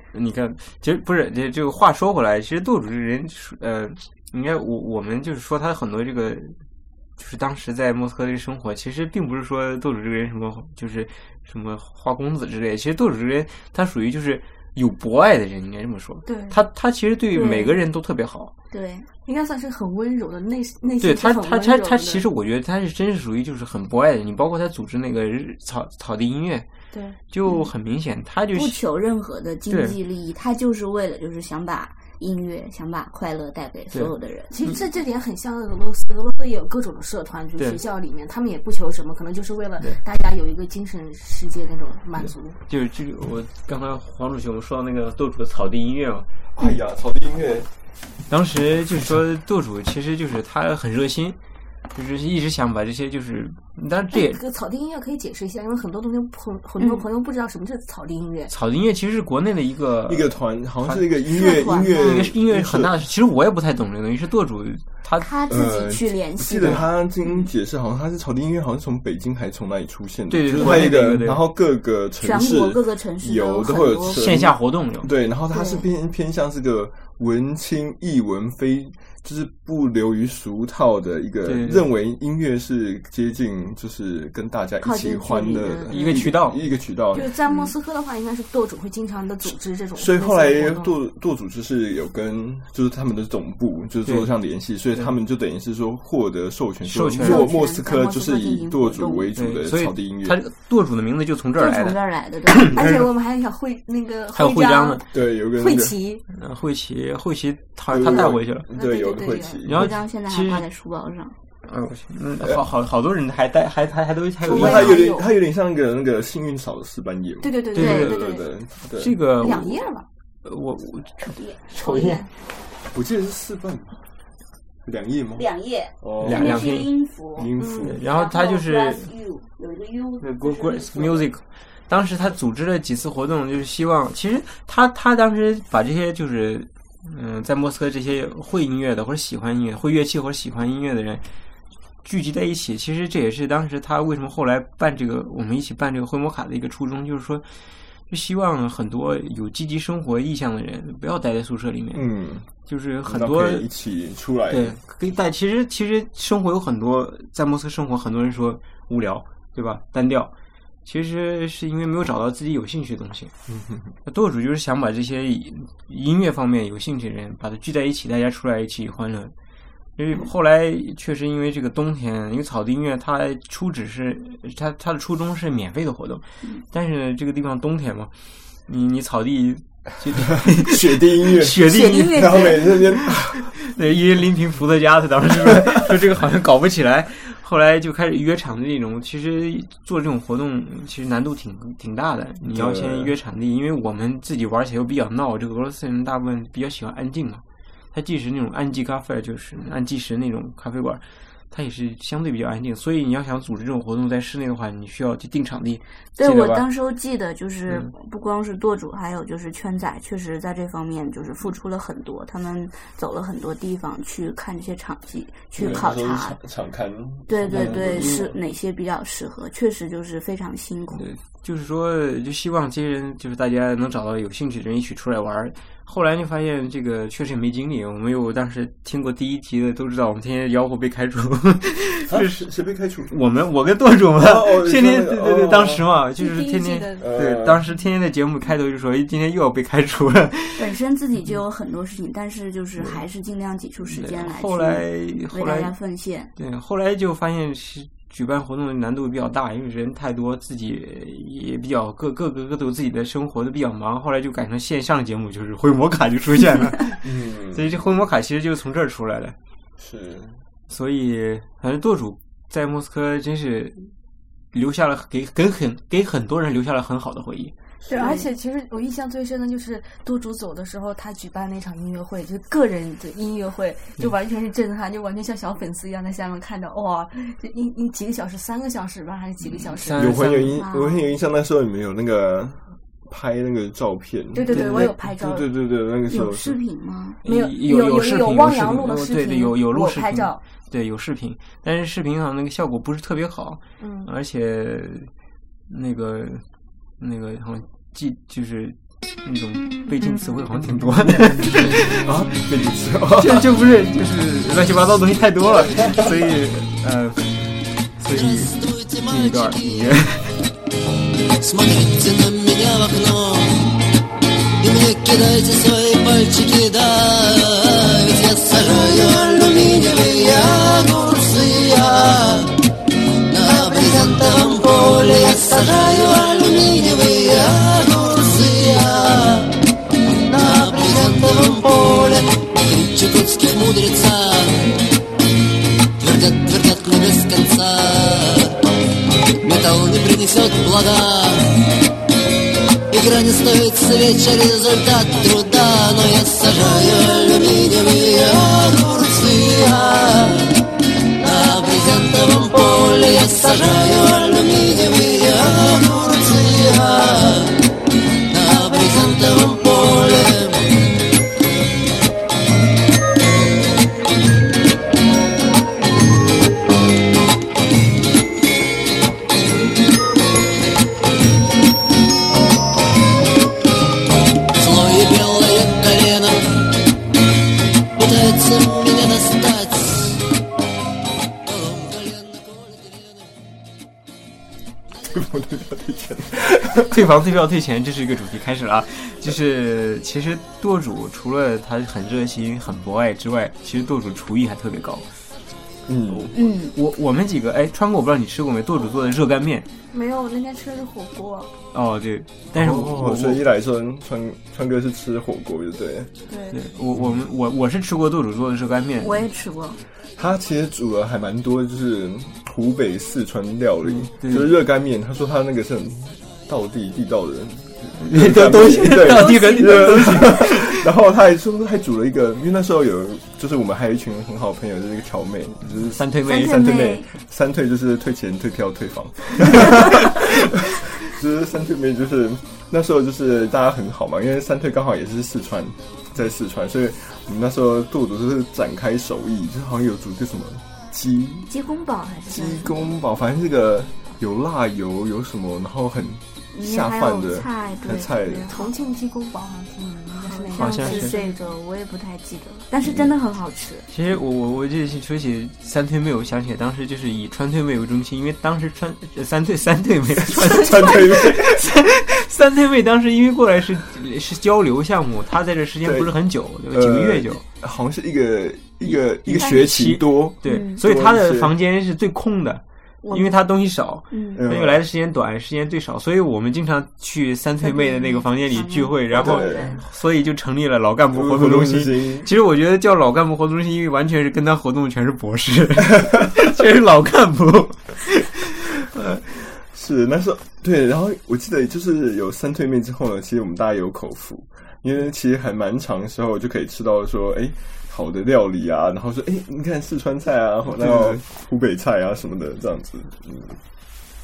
你看，其实不是，这这个话说回来，其实舵主这人属，呃，应该我我们就是说他很多这个，就是当时在莫斯科这个生活，其实并不是说舵主这个人什么就是什么花公子之类，其实舵主这个人他属于就是有博爱的人，应该这么说。对他他其实对对每个人都特别好，对，应该算是很温柔的内内心对是他很他温他柔他的其实我觉得他是真是属于就是很博爱的人，你包括他组织那个日草草地音乐，对就很明显他就不喜求任何的经对济利益，他就是为了就是想把音乐、想把快乐带给所有的人。其实这这点很像俄罗斯，俄罗斯也有各种的社团，就是嗯对学校里面，他们也不求什么，可能就是为了对大家有一个精神世界那种满足。就是这个我刚才黄主席我们说到那个舵主的草地音乐嘛。哎呀，草地音乐当时就是说，舵主其实就是他很热心，就是一直想把这些就是但是这也哎个草地音乐可以解释一下，因为很多东西朋很多朋友不知道什么是草地音乐。草地音乐其实是国内的一个一个团好像是一个音乐社团啊音一乐个是音乐很大的，其实我也不太懂这个东西，是舵主他他自己去联我系呃记的得。他经解释，好像他是草地音乐，好像是从北京还是从哪里出现的？对对就是国它内一对个对，对然后各个城市全国各个城市有都都有会很多有线下活动有。对，然后它是偏偏向是个文青艺文非，就是不流于俗套的一个对，认为音乐是接近就是跟大家一靠起近距欢离乐的的一个渠道一个渠道就。是在莫斯科的话，应该是舵主会经常的组织这种类所似以的活后动。来舵舵主就是有跟就是他们的总部就是做上联系，所以他们就等于是说获得授权，授权说授莫权莫斯科在莫就斯科是进以行舵活主动为主对，的所以草地音他乐这。个舵主的名字就从这就儿来从这的。儿来的，对，而且我们还有小会那个还有徽徽章章呢、对，有个会那个旗，嗯，会旗会旗他有他个带回去了。对，对有个对对会有旗。然后徽章现在其还实挂在书包上。哎我去，嗯，好好好多人还带还还还都还有我一觉得它也有还点，有它有点像一个那个幸运草的四半夜嘛。对对对对对对对，对这个两页吧，我我抽一烟下，我记得是四瓣吧，两页吗？两页，哦，两那两是一个页音符，音符对然后他就是 plus U，有一个 U，那就是 Great 那个 Music，当时他组织了几次活动，就是希望，其实他他当时把这些就是，嗯，在莫斯科这些会音乐的或者喜欢音乐、会乐器或者喜欢音乐的人聚集在一起，其实这也是当时他为什么后来办这个我们一起办这个灰摩卡的一个初衷，就是说，就希望很多有积极生活意向的人不要待在宿舍里面，嗯，就是很那多可以一起出来，对，可以带。其实其实生活有很多，在莫斯科生活，很多人说无聊，对吧？单调，其实是因为没有找到自己有兴趣的东西。嗯那舵主就是想把这些音乐方面有兴趣的人，把它聚在一起，大家出来一起欢乐。因为后来确实因为这个冬天，因为草地音乐它初只是它它的初衷是免费的活动，但是这个地方冬天嘛，你你草地就雪地音乐，雪地音乐然后每那边 对，因为林平伏特加，他当时说说这个好像搞不起来，后来就开始约场地这种。其实做这种活动，其实难度挺挺大的。你要先对约场地，因为我们自己玩起来又比较闹。这个俄罗斯人大部分比较喜欢安静嘛，他即使那种按季咖啡，就是按计时那种咖啡馆，它也是相对比较安静。所以你要想组织这种活动在室内的话，你需要去定场地。对记得我吧当时候记得，就是嗯不光是舵主，还有就是圈仔，确实在这方面就是付出了很多，他们走了很多地方去看这些场地，去考那时候是察。场场刊，对对嗯对，嗯是哪些比较适合？确实就是非常辛苦。对，就是说，就希望这些人，就是大家能找到有兴趣的人一起出来玩儿。后来就发现这个确实也没精力，我们有当时听过第一集的都知道，我们天天吆喝被开除。 啊谁谁被开除？我们我跟舵主嘛哦哦，天天你说对那个对对，哦当时嘛，就这是第一天季天的。 呃对，当时天天在节目开头就说，哎今天又要被开除了。 本身自嗯己就有很多事情，但是就是还是尽量挤出时间来后来去后为大家来奉献。对，后来就发现是举办活动的难度比较大，因为人太多，自己也比较各各个各都有自己的生活都比较忙，后来就改成线上节目，就是灰魔卡就出现了。嗯所以这灰魔卡其实就是从这儿出来的。是所以，反正舵主在莫斯科真是留下了给给很给很多人留下了很好的回忆。对，而且其实我印象最深的就是舵主走的时候，他举办那场音乐会，就是个人的音乐会，就完全是震撼，就完全像小粉丝一样在下面看着，哇，这一一几个小时，三个小时吧，还是几个小嗯时？三有很有印啊，我很有印象，那时候你们有那个拍那个照片，对对对对，我有拍照，对对对，那个时有候视频吗？没有有有视频有有汪视洋频录了有视对对频有有录我视拍频照，对有视频，但是视频上那个效果不是特别好，嗯，而且那个那个好像记就是那种背景词汇好像挺多的， 啊，被你知道， 就就不是就是乱七八糟东西太多了，所以呃，所以这一段 音乐。 Смотрите на меня в окно И мне кидайте свои пальчики, да Ведь я сажаю алюминиевые огурцы я На брезентовом поле я сажаю алюминиевые огурцы я На брезентовом поле Кричат тутские мудреца Твердят, твердят мне без конца Металл не принесет блага Игра не стоит свеча, результат труда Но я сажаю алюминиевые огурцы я. На брезентовом поле я сажаю 退房退票退钱。退房、退票、退钱，这是一个主题，开始了啊！就是其实舵主除了他很热心、很博爱之外，其实舵主厨艺还特别高。嗯，嗯，我我们几个，哎，川哥，我不知道你吃过没？舵主做的热干面，没有，我那天吃的是火锅。哦，对，但是我、哦，我所以一来说，川川哥是吃火锅就对了。对对，我我们我我是吃过舵主做的热干面，我也吃过，他其实煮了还蛮多，就是湖北、四川料理，嗯对就是热干面。他说他那个是很道地地道 的，这东西对到地跟热 然后他还说还煮了一个，因为那时候有，就是我们还有一群很好的朋友，就是一个乔妹，就是三推妹，三退妹妹，三退就是退钱、退票、退房，就是三退妹，就是那时候就是大家很好嘛，因为三退刚好也是四川，在四川，所以我们那时候舵主就是展开手艺，就是好像有煮个什么鸡嗯鸡公煲还是鸡什么公煲，反正这个有辣油有什么，然后很里面下还饭有的菜，那对，菜对重庆鸡公煲好像听你们是那好好像像是是这个，我也不太记得，但是真的很好吃。其实我我我这说起三推妹，我想起来当时就是以川退妹为中心，因为当时川呃三退三退 妹川三退妹， 三推妹当时因为过来是是交流项目，她在这时间不是很久，对吧？呃几个月就好像是一个一个一个一学期多，对，嗯所以她多一的些房间是最空的，我因为她东西少，嗯，嗯所以来的时间短，时间最少，所以我们经常去三推妹的那个房间里聚会，然后对所以就成立了老干部活动中心。心其实我觉得叫老干部活动中心，因为完全是跟他活动的全是博 士，全是老干部。是那时候对，然后我记得就是有三退面之后呢，其实我们大家有口福，因为其实还蛮长时候就可以吃到说，哎，好的料理啊，然后说，哎，你看四川菜啊，然后湖北菜啊什么的这样子，嗯，